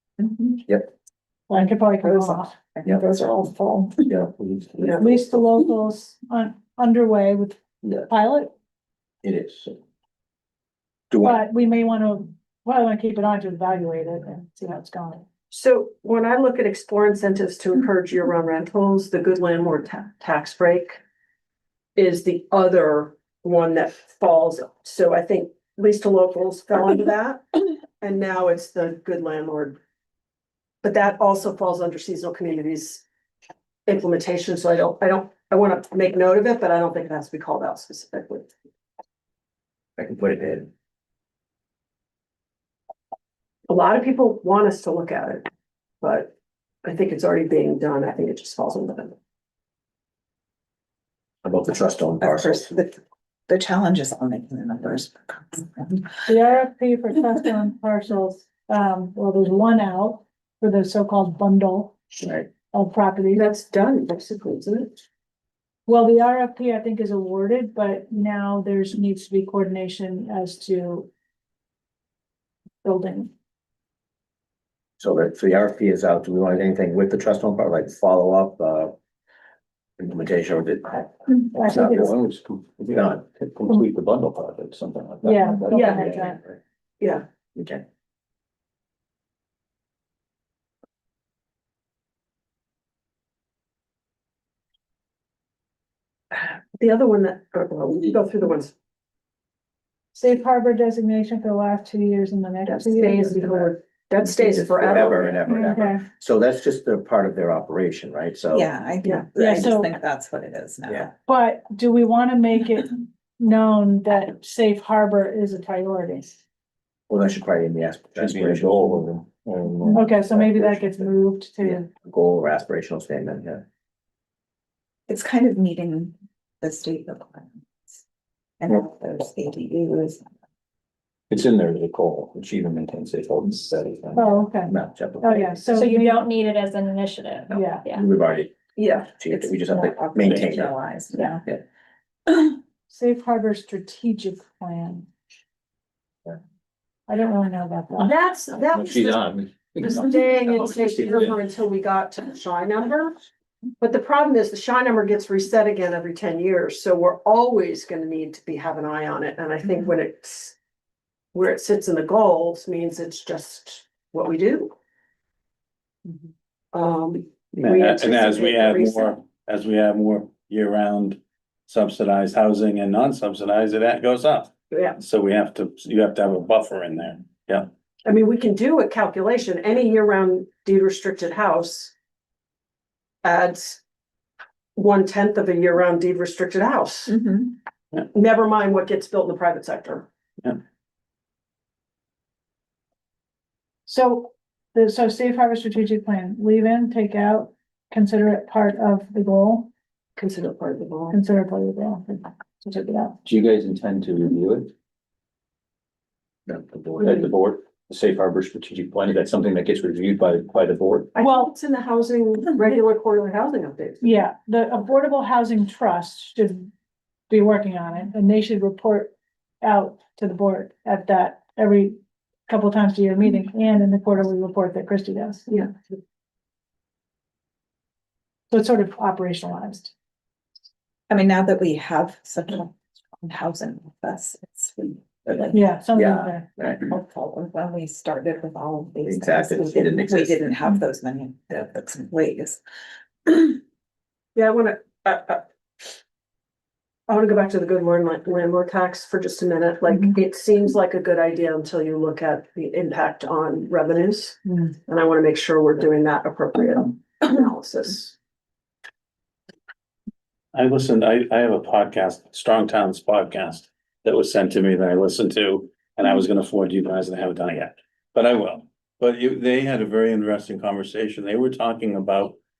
Yep. I could probably go off. I think Yeah. those are all full. Yeah, please. Yeah. At least the locals on underway with Yeah, pilot, it is. Do I, but we may wanna, well, I wanna keep it on to evaluate it and see how it's going. So when I look at explore incentives to encourage year-round rentals, the good landlord ta- tax break is the other one that falls. So I think at least to locals fell into that, and now it's the good landlord. But that also falls under seasonal communities implementation, so I don't, I don't, I want to make note of it, but I don't think it has to be called out specifically. I can put it in. A lot of people want us to look at it, but I think it's already being done. I think it just falls under the About the trust owned Of course, parcels. the, the challenge is on making the numbers. The RFP for test on parcels, um, well, there's one out for the so-called bundle Right. of properties. That's done, basically, isn't it? Well, the RFP I think is awarded, but now there's needs to be coordination as to building. So that, so the RFP is out. Do we want anything with the trust owned part, like follow up, uh? Implementation or did? I think it's, Done. Complete the bundle project, something like that. yeah. That's- something Yeah. like that. Yeah, Okay. the other one that, or, well, we can go through the ones. Safe harbor designation for the last two years and the That next two stays years. for, that stays forever. and ever and ever. Okay, So that's just the part of their operation, right? So. Yeah, I think, Yeah. Yeah, I just so- think that's what it is now. Yeah. but do we want to make it known that safe harbor is a priority? Well, that should probably be the asp- Should be a aspirational goal of them. And, uh, Okay, so maybe that gets moved to, goal or aspirational statement, yeah. It's kind of meeting the state requirements. And all those ADUs. It's in there as a goal, achievement maintain safe holding steady. oh, okay, Not separate. oh, yeah, so. So you maybe- don't need it as an initiative. Yeah, Yeah. We've already Yeah, achieved it. We just have more to maintain it. operationalized now. safe harbor strategic plan. I don't really know about that. that's, that was She's the on. the staying Oh, in safe harbor until we got to the shy number. But the problem is the shy number gets reset again every ten years, so we're always gonna need to be, have an eye on it, and I think when it's where it sits in the goals means it's just what we do. Um. we And as anticipate we add reset. more, as we add more year-round subsidized housing and non-subsidized, that goes up. Yeah, So we have to, you have to have a buffer in there. I mean, we can do a calculation, any year-round deed restricted house. Adds. One tenth of a year-round deed restricted house, Mhm. never mind what gets built in the private sector. So, the, so safe harbor strategic plan, leave in, take out, consider it part of the goal, Consider it part of the law. consider it part of the goal. so Take it out. Do you guys intend to review it? The- the board. at the board, the safe harbor strategic plan, is that something that gets reviewed by, by the board? I Well- think it's in the housing, regular quarterly housing updates. Yeah, the Affordable Housing Trust should be working on it, and they should report out to the board at that every couple times a year meeting, and in the quarterly report that Christie does. Yeah. So it's sort of operationalized. I mean, now that we have such a strong housing with us, it's really Yeah, something Yeah. like that. Right. helpful. When we started with all of these. Exactly. things, It We didn't didn't, we exist. didn't have those many uh, ways. Yeah, I wanna, uh, uh. I wanna go back to the good landlord, landlord tax for just a minute, like, Mhm. it seems like a good idea until you look at the impact on revenues. Mm. And I wanna make sure we're doing that appropriate analysis. I listened, I, I have a podcast, Strong Towns podcast, that was sent to me that I listened to, and I was gonna forward to you guys, and I haven't done it yet, but I will. But you, they had a very interesting conversation. They were talking about,